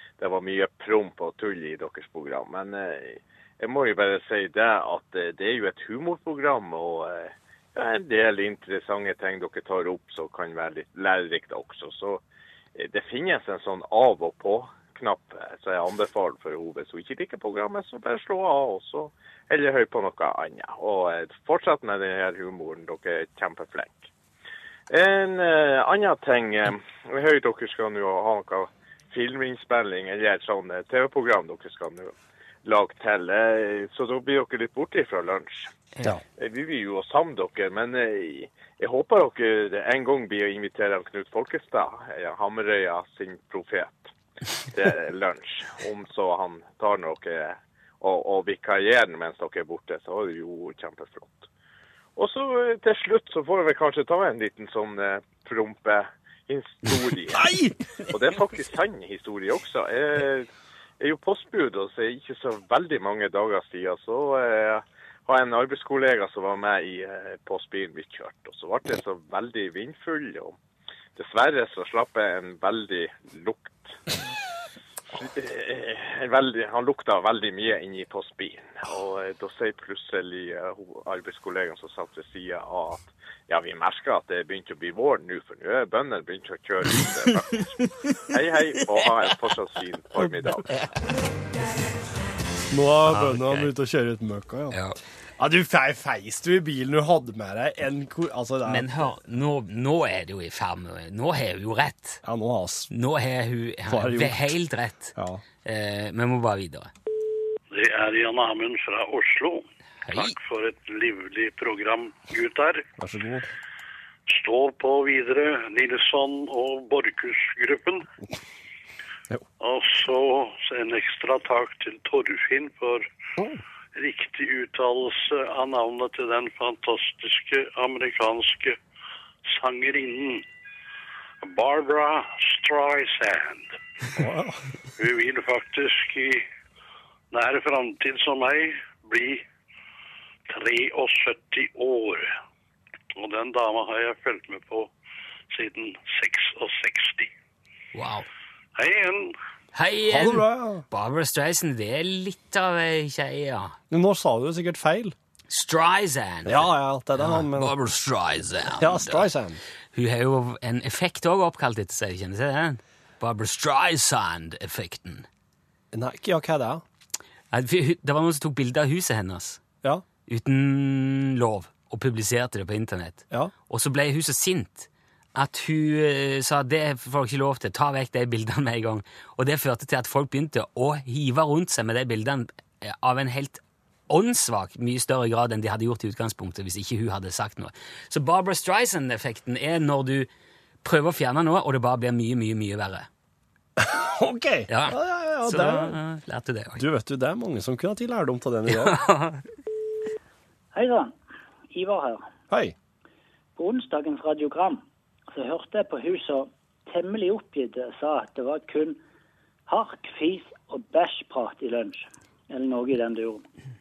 det var mye promp og tull i deres program. Men eh, jeg må jo bare si det at eh, det er jo et humorprogram, og eh, ja, en del interessante ting dere tar opp som kan være litt lærerikt også. Så eh, det finnes en sånn av og på-knapp eh, som jeg anbefaler for henne. Hvis hun ikke liker programmet, så bare slå av og så heller hør på noe annet. Og eh, fortsett med denne humoren. Dere er kjempeflinke. En eh, annen ting eh, Jeg hører dere skal nå ha noe filminnspilling eller et sånt eh, TV-program dere skal nå lage til. eh, Så da blir dere litt borte fra lunsj. Ja. Eh, Vi vil jo sammen dere, men eh, jeg håper dere eh, en gang blir å invitere han Knut Folkestad, eh, Hamarøya sin profet, til lunsj. Om så han tar noe eh, og, og vikarierer mens dere er borte, så er det jo kjempeflott. Og så eh, til slutt så får vi kanskje ta en liten sånn eh, prompehistorie. Og det er faktisk sann historie også. Jeg jeg er jo postbud, og så er det ikke så veldig mange dager siden så eh, har jeg en arbeidskollega som var med i eh, postbilen vi kjørte. Og så ble det så veldig vindfull, og dessverre så slapp jeg en veldig lukt. Eh, en Veldig, han lukta veldig mye inni postbilen. Og eh, da sier plutselig eh, ho- arbeidskollegaen som satt ved sida av at ja, vi merker at det begynte å bli vår nå, for nå er bøndene begynt å kjøre ut. eh, Hei, hei, og ha en fortsatt fin formiddag. Nå har Ah, ok. bøndene begynt å kjøre ut møkka, ja. Ja. Ja, du fe- feis du i bilen du hadde med deg en ko... Altså, det er, Men hør, nå, nå er det jo i ferd med Nå har hun jo rett. Ja, nå har vi Nå har hun Hva har hun hun gjort? helt rett. Ja. Eh, vi må bare videre. Det er Jan Amund fra Oslo. Hei. Takk for et livlig program, gutter. Vær så god. Stå på videre, Nilsson og Borchhus-gruppen. Jo. Og så en ekstra takk til Torfinn for riktig uttalelse av navnet til den fantastiske amerikanske sangerinnen Barbara Streisand. Ja, ja. Hun vil faktisk i nær framtid som meg bli 73 år. Og den dama har jeg fulgt med på siden 66. Wow. Hei igjen. Hei Ha det igjen. bra, ja. Barbara Streisand, det er litt av ei kjeie. ja. Men Nå sa du det sikkert feil. Streisand. Ja, ja, det er det han mener. Barbara Streisand. Ja, Streisand. Hun har jo en effekt òg oppkalt etter seg. Kjenner du til den? Barbara Streisand-effekten. Nei, ikke- ja, hva er det? Nei, for hun- Det var noen som tok bilde av huset hennes Ja, uten lov og publiserte det på internett. ja. Og så ble huset sint. At hun eh, sa det får dere ikke lov til, ta vekk de bildene med en gang. Og det førte til at folk begynte å hive rundt seg med de bildene eh, av en helt åndssvak mye større grad enn de hadde gjort i utgangspunktet hvis ikke hun hadde sagt noe. Så Barbara Streisand-effekten er når du prøver å fjerne noe, og det bare blir mye, mye, mye verre. OK! ja, Ja. ja, ja så det da er- eh, lærte du det òg. Du vet du, det er mange som kunne hatt lærdom av den i dag. Hei sann, Ivar her. Hei. På onsdagens radiogram så hørte jeg på hun som temmelig oppgitt sa at det var kun hark, fis og bæsjprat i lunsj. Eller noe i den duren.